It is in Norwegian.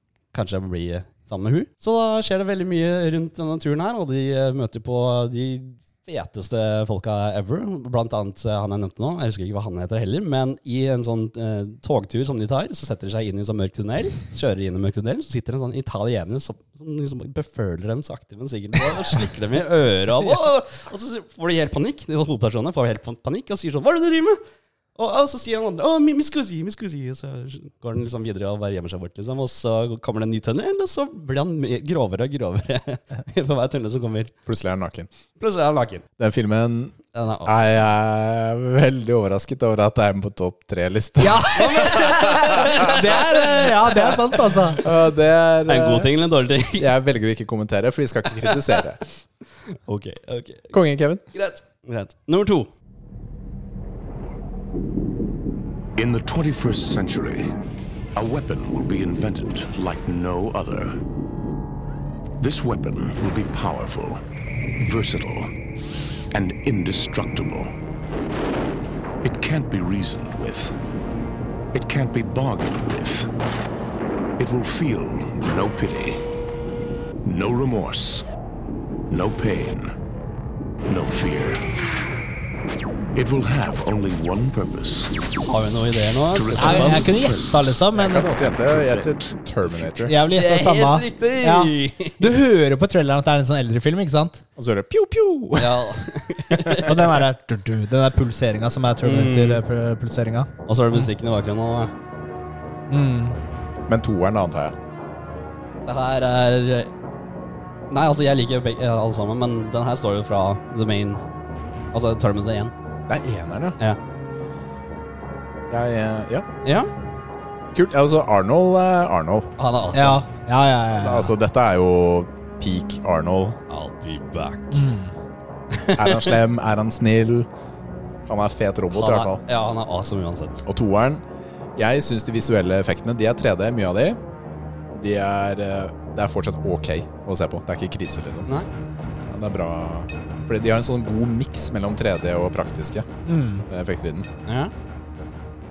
kanskje bli eh, sammen med hun. Så da skjer det veldig mye rundt denne turen her, og de eh, møter på de feteste folka ever. Blant annet eh, han jeg nevnte nå. Jeg husker ikke hva han heter heller, men i en sånn eh, togtur som de tar, så setter de seg inn i en sånn mørk tunnel, kjører inn i en mørk tunnel, så sitter det en sånn italiener som, som liksom beføler dem sakte, men sikkert på, og slikker dem i øret. Og, og, og så får de helt panikk, de hovedpersonene får helt panikk og sier sånn Hva er det du driver med? Og, og så sier han andre Å, mi, mi scusi, mi scusi. Og så går han liksom videre og bare gjemmer seg bort, liksom. Og så kommer det en ny tunnel, og så blir han mer- grovere og grovere på hver tunnel som kommer. Plutselig er han naken. Plutselig er han naken. Den filmen Den er er jeg veldig overrasket over at det er på topp tre-lista. Ja. Det er, eh, ja, det er sant, altså. det er eh, Er det en god ting eller en dårlig ting? Jeg velger å ikke kommentere, for de skal ikke kritisere. Ok, ok. Kongen, Kevin. Greit. Greit. Nummer to. In the 21st century, a weapon will be invented like no other. This weapon will be powerful, versatile, and indestructible. It can't be reasoned with. It can't be bargained with. It will feel no pity, no remorse, no pain, no fear. It will have only one purpose. Har vi noen ideer nå? Jeg, jeg kunne gjette, liksom, men Kan også gjette, gjette Terminator. jeg vil gjette det samme. Ja. Du hører på traileren at det er en sånn eldre film, ikke sant? Og så hører jeg pjo-pjo. Og den der, du, du, den der pulseringa som er eh, Terminator-pulseringa. Og så er det musikken i bakgrunnen. og Men toeren, da, antar jeg. Det her er Nei, altså, jeg liker jo begge, ja, alle sammen, men den her står jo fra The Main. Altså Terminator 1. Det er eneren, Ja. ja. Jeg, eh, ja. ja. Kult. Altså, Arnold er Arnold. Han er altså Ja, ja, ja. ja. Altså, dette er jo peak Arnold. I'll be back. Er han slem? Er han snill? Han er fet robot, i hvert Han fall. er, ja, han er awesome uansett. Og toeren Jeg syns de visuelle effektene De er 3D, mye av de. De er eh, Det er fortsatt ok å se på. Det er ikke krise, liksom. Nei. Ja, Det er bra Fordi de har en sånn god miks mellom 3D og praktiske Mm. effekter i den. Ja.